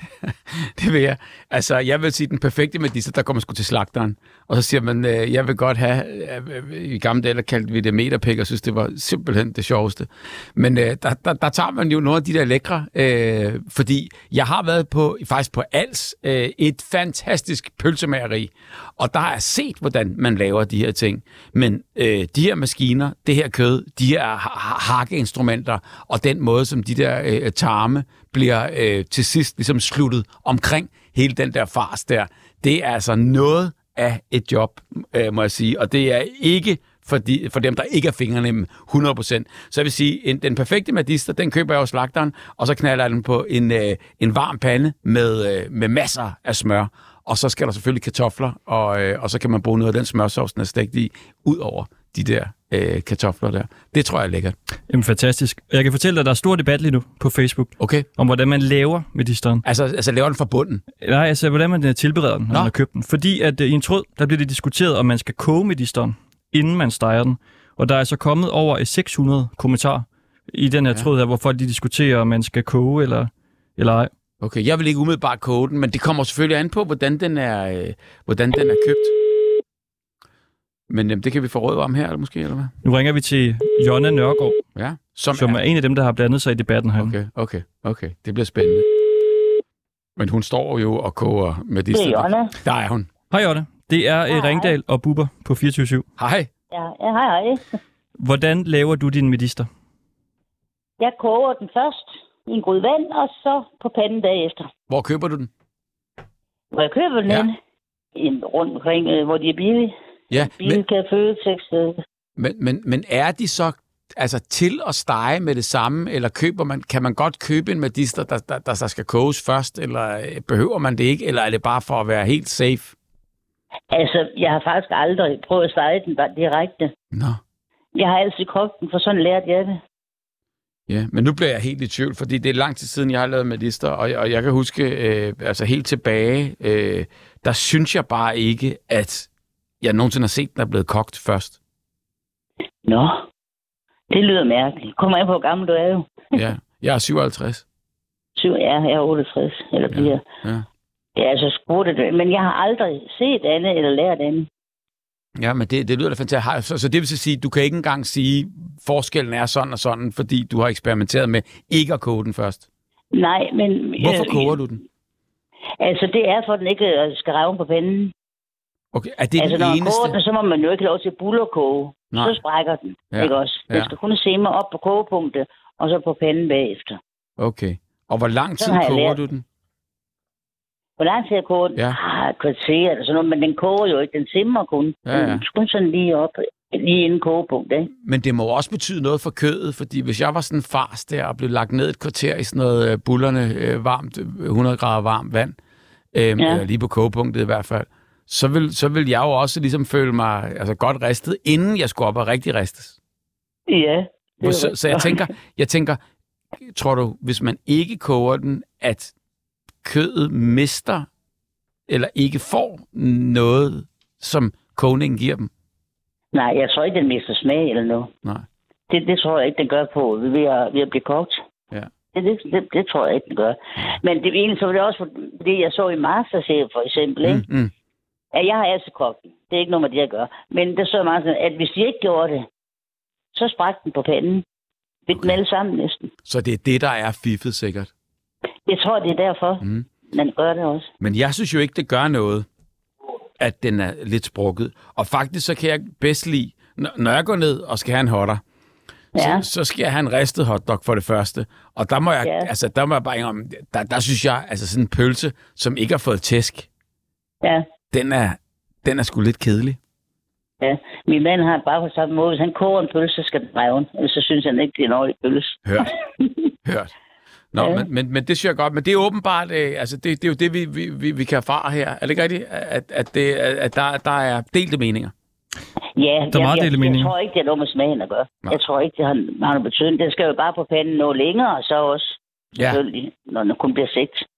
Det vil jeg. Altså, jeg vil sige, den perfekte medister, der kommer sgu til slagteren. Og så siger man, øh, jeg vil godt have, øh, i gamle dage, kaldte vi det meterpik, og synes, det var simpelthen det sjoveste. Men øh, der, der, der tager man jo nogle af de der lækre, øh, fordi jeg har været på, faktisk på Als, øh, et fantastisk pølsemageri, og der har jeg set, hvordan man laver de her ting. Men øh, de her maskiner, det her kød, de her hakkeinstrumenter, og den måde, som de der øh, tarme bliver øh, til sidst ligesom sluttet omkring hele den der fars der, det er altså noget af et job, øh, må jeg sige. Og det er ikke for, de, for dem, der ikke er fingrene 100%. Så jeg vil sige, en, den perfekte madister, den køber jeg hos slagteren, og så knalder jeg den på en, øh, en varm pande med, øh, med masser af smør. Og så skal der selvfølgelig kartofler, og, øh, og så kan man bruge noget af den smørsovs, den er stegt i, ud over de der øh, kartofler der. Det tror jeg er lækkert. Jamen, fantastisk. Jeg kan fortælle dig, at der er stor debat lige nu på Facebook, Okay. om hvordan man laver medisteren. Altså, altså laver den fra bunden. Nej, altså hvordan man øh, tilbereder den, når Nå. man har købt den. Fordi at øh, i en tråd, der bliver det diskuteret, om man skal koge medisteren, inden man steger den. Og der er så kommet over øh, 600 kommentarer i den her ja. tråd her, hvor folk de diskuterer, om man skal koge eller, eller ej. Okay, jeg vil ikke umiddelbart koge den, men det kommer selvfølgelig an på, hvordan den er, øh, hvordan den er købt. Men jamen, det kan vi få råd om her, eller måske, eller hvad? Nu ringer vi til Jonna Nørgaard, Ja. Som, som er en af dem, der har blandet sig i debatten her. Okay, okay, okay. Det bliver spændende. Men hun står jo og koger med de Det er Jonna. Der er hun. Hej Jonna, det er Hej. øh, Ringdal og Bubber på 24 Hej. Ja, ja, hej, hej. Hvordan laver du din medister? Jeg koger den først i en gryde vand, og så på panden bagefter. Hvor køber du den? Hvor jeg køber den Ja. rundt omkring, øh, hvor de er billige. Ja, men, Bilka, Føtex. Øh. men, men, men er de så altså til at stege med det samme, eller køber man, kan man godt købe en medister, der, der, der, der skal koges først, eller øh, behøver man det ikke, eller er det bare for at være helt safe? Altså, jeg har faktisk aldrig prøvet at stege den bare direkte. Nå. Jeg har altid kogt den, for sådan lærte jeg det. Ja, men nu bliver jeg helt i tvivl, fordi det er lang tid siden, jeg har lavet medister, og, og jeg kan huske, øh, altså helt tilbage, øh, der synes jeg bare ikke, at jeg nogensinde har set, den er blevet kogt først. Nå, det lyder mærkeligt. Kommer an på, hvor gammel du er jo. Ja, jeg er 57. Syv, ja, jeg er 68, eller Ja. bliver. Ja. Ja, altså spurgte det. Men jeg har aldrig set andet eller lært andet. Ja, men det, det lyder da fantastisk. Så, så det vil så sige, du kan ikke engang sige, forskellen er sådan og sådan, fordi du har eksperimenteret med ikke at koge den først. Nej, men... Hvorfor øh, koger du den? Altså, det er for, at den ikke øh, skal rave på panden. Okay, er det altså, den når man eneste? koger den, så må man jo ikke lov til at bullerkoge. Nej. Så sprækker den, Ja, ikke også? Den ja. skal kun simre op på kogepunktet, og så på panden bagefter. Okay. Og hvor lang tid koger lært. du den? Hvor lang tid jeg koger den? Ja. Ah, kvarter eller sådan noget, men den koger jo ikke. Den simmer kun. Ja, ja. Den kun sådan lige op, lige inden kogepunktet, ikke? Men det må også betyde noget for kødet, fordi hvis jeg var sådan en fars der og blev lagt ned et kvarter i sådan noget øh, bullerne øh, varmt, øh, 100 grader varmt vand, øh, ja. Eller lige på kogepunktet i hvert fald, så vil, så vil jeg jo også ligesom føle mig altså, godt ristet, inden jeg skulle op og rigtig ristes. Ja. det så, så jeg tænker, jeg tænker, tror du, hvis man ikke koger den, at kødet mister eller ikke får noget, som kogningen giver dem? Nej, jeg tror ikke, den mister smag eller noget. Nej. Det, det tror jeg ikke, den gør på ved at, ved at blive kogt. Ja. Det, det, det, det tror jeg ikke, den gør. Men det egentlig så var det også fordi, jeg så i Masterchef for eksempel, ikke? Mm, mm. At jeg har altid kogt den. Det er ikke noget med det, jeg gør. Men det så meget sådan, at hvis de ikke gjorde det, så sprak den på panden. Fik okay. den alle sammen næsten. Så det er det, der er fiffet sikkert. Jeg tror, det er derfor, Mm. man gør det også. Men jeg synes jo ikke, det gør noget, at den er lidt sprukket. Og faktisk så kan jeg bedst lide, når når jeg går ned og skal have en hotter, Ja. så, så skal jeg have en ristet hotdog for det første. Og der må jeg, Ja. altså, der må jeg bare indrømme, der, der synes jeg, altså sådan en pølse, som ikke har fået tæsk, Ja. Den er, den er sgu lidt kedelig. Ja, min mand har bare på samme måde. Hvis han koger en pølse, så skal den reve. Ellers så synes han ikke, det er en ordentlig pølse. Hørt. Hørt. Nå, ja. Ja. men, men, men det synes jeg godt. Men det er åbenbart, øh, altså det, det er jo det, vi, vi, vi, vi kan erfare her. Er det ikke rigtigt, at, at, det, at der, der er delte meninger? Ja, Der er jeg, meget jeg, jeg, meninger. tror ikke, det er noget med smagen at gøre. Nej. Jeg tror ikke, det har, har noget betydning. Det skal jo bare på panden nå længere, og så også Ja. selvfølgelig, når den kun bliver sigt.